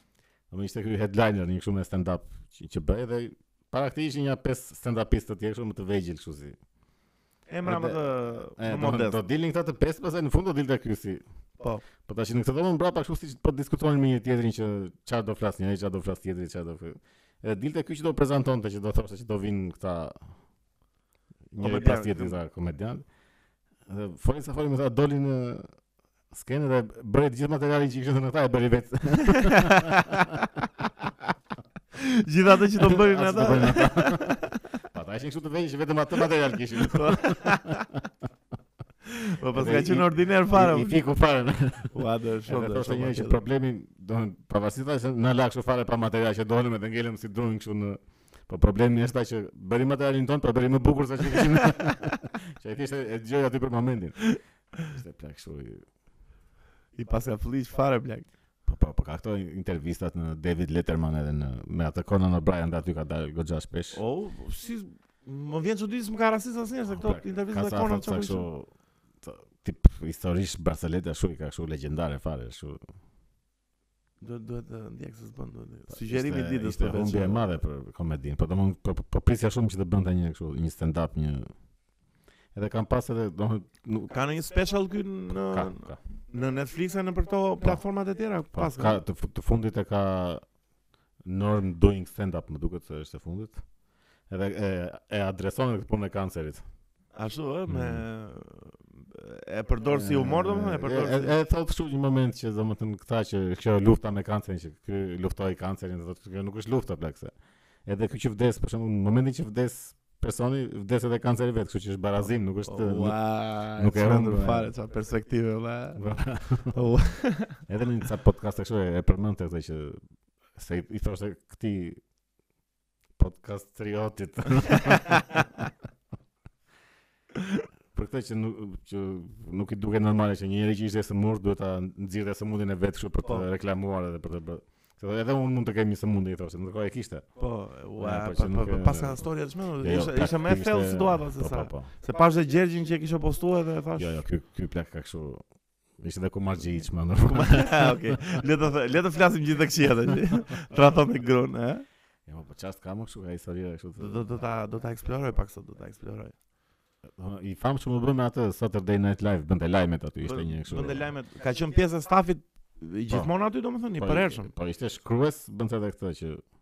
domethënë ishte ky headliner një kështu me stand up që, që bëi dhe para këtij ishin një pesë stand upistë të tjerë kështu më të vegjël kështu si. Emra më Edhe- të E, më do, do modest. dilin këta të pesë, pastaj në fund do dilte ky si. Po. Po tash në këtë domon brapa kështu si po diskutonin me një tjetrin që çfarë do flas njëri, çfarë do flas tjetri, çfarë do. fl- Edhe dilte ky që do prezantonte që do thoshte që do vinë këta Po, një Komedian, pas tjetrit këta komedian. Dhe foli sa foli më tha dolin në skenë dhe bëri të gjithë materialin që kishte në ata e bëri vetë. Gjithatë që do bërin Asë ata. do bërin ata. Po ata ishin kështu të vënë që vetëm atë material kishin. Po pas Edhe ka i- qenë ordiner fare. po. I, i fiku fare. Ua do Shumë shumë. dhe do, thoshte shumë njëri që atje, do. problemi, do në pavarësisht se na la kështu fare pa material që dolëm edhe ngelëm si drurin kështu në Po problemi është ta që bëri materialin ton, po bëri më bukur sa që kishim. që ai thjesht e e dëgjoj aty për momentin. Ishte plak kështu. i- I pas ka fillish fare blek. Po po, po ka këto intervistat në ε, David Letterman ε, edhe në me atë Conan O'Brien dhe aty ka dalë goxha shpesh. Oh, si më vjen çudi se më ka rastis asnjëherë se Po, këto plak, Ka intervistat e sa kona thotë sa çfarë kështu ishin. të- tip historisht Barceleta kështu i ka kështu legjendare fare kështu. Duhet duhet të ndjek se s'bën duhet. Sugjerimi i ditës Po, ishte humbje e madhe për komedinë. Po domthon po, po, po prisja shumë që të bënte një kështu një stand up një edhe kam pas edhe domthon nuk Ka në një special ky Po, në ka ka. në Netflix në për këto platformat e tjera Po, pas ka të, fu- të fundit e ka Norm doing stand up, më duket se është e fundit. Edhe e, e adreson këtë punë e kancerit. Ashtu ë me e përdor si humor domethënë e përdor Mm. E, e, si e thotë kështu një moment që domethënë këta që kjo lufta me kancerin që ky luftoi kancerin, dhe thotë kjo nuk është lufta plakse. Edhe ky që vdes, për shembull, në momentin që vdes personi, vdes edhe kanceri vet, kështu që është barazim, nuk është nuk- Ua, nuk e çmendur humbë, e. fare çfarë perspektive valla. Po. Edhe në disa podcast kështu e- e përmendte këtë që se i- i thoshte këtij podcast triotit. Për këtë që nuk që nuk i duket normale që një njerëz që ishte smur duhet ta nxirrte sëmundjen e vet kështu për Po. të reklamuar edhe për të bërë. Se edhe unë mund të kem një sëmundje i thoshte, ndërkohë e kishte. Po, Ja, ua, po, pa- që pa- nuk pa- e- pas ka histori të çmendur, Jo, jo, ishte plak, ishte më e ky thellë ishte- situata se po, sa. Po, po. Se pash dhe Gjergjin që e kisha postuar dhe thash. Jo, jo, ky ky plak ka kështu ishte edhe kumarxhi i çmendur. Okej. Le të thë- le të flasim gjithë të këqija tash. Tradhon me eh? grun, ë? Jo, po çast ka më kështu ka historira kështu. të- Do do do ta do ta eksploroj pak sot, do ta eksploroj. Domethënë, I famë që më bëmë atë Saturday Night Live, bënte lajmet aty, ishte një kështu. Bënte lajmet. Ka qenë pjesë e stafit gjithmonë aty domethënë, i Po, përhershëm. Po ishte shkrues, bënte edhe këtë që